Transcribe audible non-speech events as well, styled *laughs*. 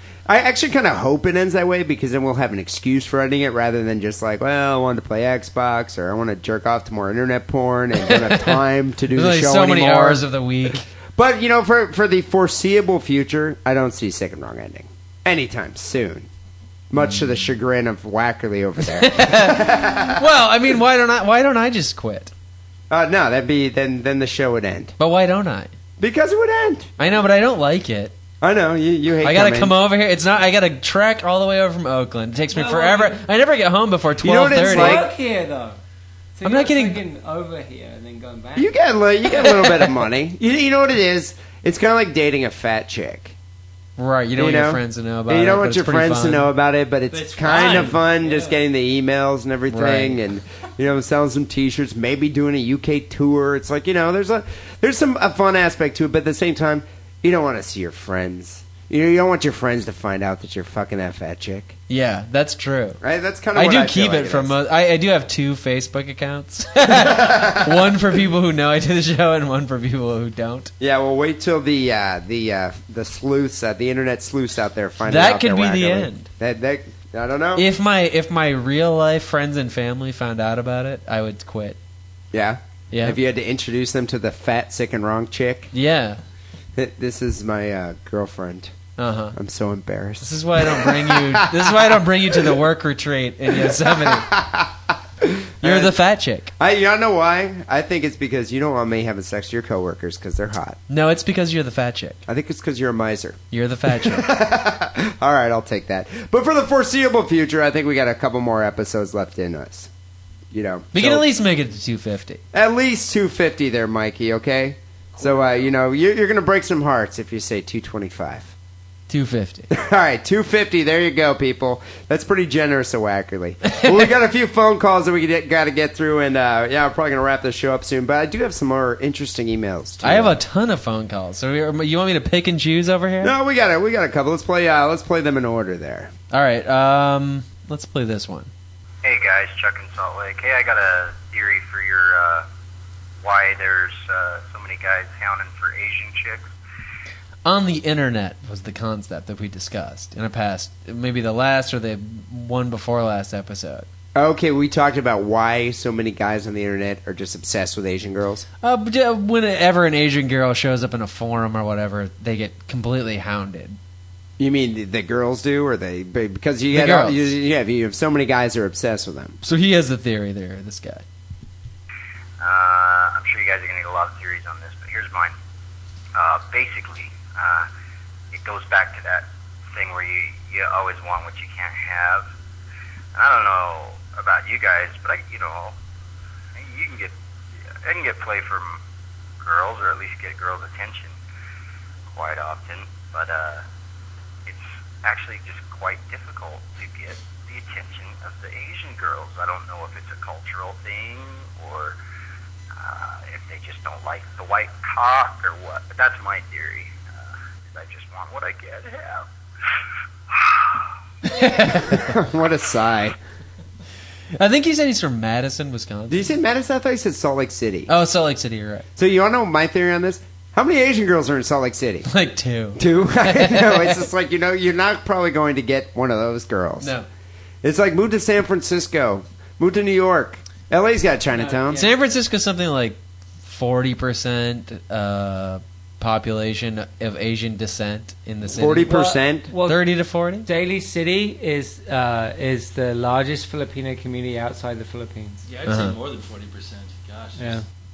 I actually kind of hope it ends that way because then we'll have an excuse for ending it rather than just like, well, I wanted to play Xbox or I want to jerk off to more internet porn and don't have time to do *laughs* There's the only show so anymore. many hours of the week. But you know, for for the foreseeable future, I don't see sick and wrong ending anytime soon. Much to the chagrin of Wackerly over there. *laughs* *laughs* well, I mean, why don't I? Why don't I just quit? uh, no, that'd be then. Then the show would end But why don't I? because it would end. I know, but I don't like it. I know you. You hate. I gotta coming. come over here. It's not. I gotta trek all the way over from Oakland. It takes me No, forever. I never get home before You know twelve what it's thirty. Work here though. So I'm you're not getting- thinking over here and then going back. You get a li- you get a little bit *laughs* of money. You, you know what it is? It's kind of like dating a fat chick. Right. You don't You want know? your friends to know about. And you it, don't but want it's your pretty friends to fun. know about it, but it's, But it's kind of fun. fun just getting the emails and everything, Right. and you know selling some T-shirts, maybe doing a UK tour. It's like you know, there's a there's some a fun aspect to it, but at the same time, you don't want to see your friends. You know, you don't want your friends to find out that you're fucking that fat chick, Yeah, that's true. right? That's kind of I what do I feel keep like it from. is. mo- I, I do have two *laughs* Facebook accounts. *laughs* one for people who know I do the show, and one for people who don't. Yeah, well, wait till the uh, the uh, the sleuths, uh, the internet sleuths out there find That out. could they're be the waggling. end. That, that I don't know. If my if my real life friends and family found out about it, I would quit. yeah, Yeah. If you had to introduce them to the fat, sick, and wrong chick, Yeah. th- this is my uh, girlfriend. Uh huh. I'm so embarrassed. This is why I don't bring you. This is why I don't bring you to the work retreat *laughs* in Yosemite. You're the fat chick. Uh, I y'all know why? I think it's because you don't want me having sex with your coworkers because they're hot. No, it's because you're the fat chick. I think it's because you're a miser. You're the fat chick. *laughs* All right, I'll take that. But for the foreseeable future, I think we got a couple more episodes left in us. You know, We can so- at least make it to 250. At least 250 there, Mikey, okay? So, uh, you know, you're, you're going to break some hearts if you say 225. *laughs* 250. All right, 250. There you go, people. That's pretty generous of Wackerly. well, we got a few phone calls that we got to get through, and uh, yeah, we're probably going to wrap this show up soon. But I do have some more interesting emails. Too. I have a ton of phone calls. So we- you want me to pick and choose over here? no. We got it. We got a couple. Let's play. Uh, let's play them in order. There. All right. Um, let's play this one. Hey guys, Chuck in Salt Lake. Hey, I got a theory for your uh, why there's uh, so many guys hounding for Asian chicks. On the internet was the concept that we discussed in a past, maybe the last or the one before last episode. Okay, we talked about why so many guys on the internet are just obsessed with Asian girls. Uh, but, uh, whenever an Asian girl shows up in a forum or whatever, they get completely hounded. You mean the, the girls do, or they because you The got all- girls. you, you have you have so many guys that are obsessed with them. So he has a theory there, this guy. Uh, I'm sure you guys are going to get a lot of theories on this, but here's mine. Uh, basically, uh, it goes back to that thing where you, you always want what you can't have. And I don't know about you guys, but I, you know, you can get I can get play from girls, or at least get girls' attention quite often. But uh, it's actually just quite difficult to get the attention of the Asian girls. I don't know if it's a cultural thing or uh, if they just don't like the white cock or what. But that's my theory. Uh, is I just want what I can't *laughs* have. *laughs* what a sigh. I think he said he's from Madison, Wisconsin. Did you say Madison? I thought you said Salt Lake City. Oh, Salt Lake City, you're right. So you want to know my theory on this? How many Asian girls are in Salt Lake *laughs* City? Like two. Two. *laughs* I know. It's just like you know, you're not probably going to get one of those girls. No. It's like move to San Francisco, move to New York. LA's got Chinatown. San Francisco's something like 40% uh, population of Asian descent in the city. Forty percent. Well, 30 to 40? Daly City is uh, is the largest Filipino community outside the Philippines. Yeah, I'd Uh-huh. say more than forty percent. Gosh. Yeah.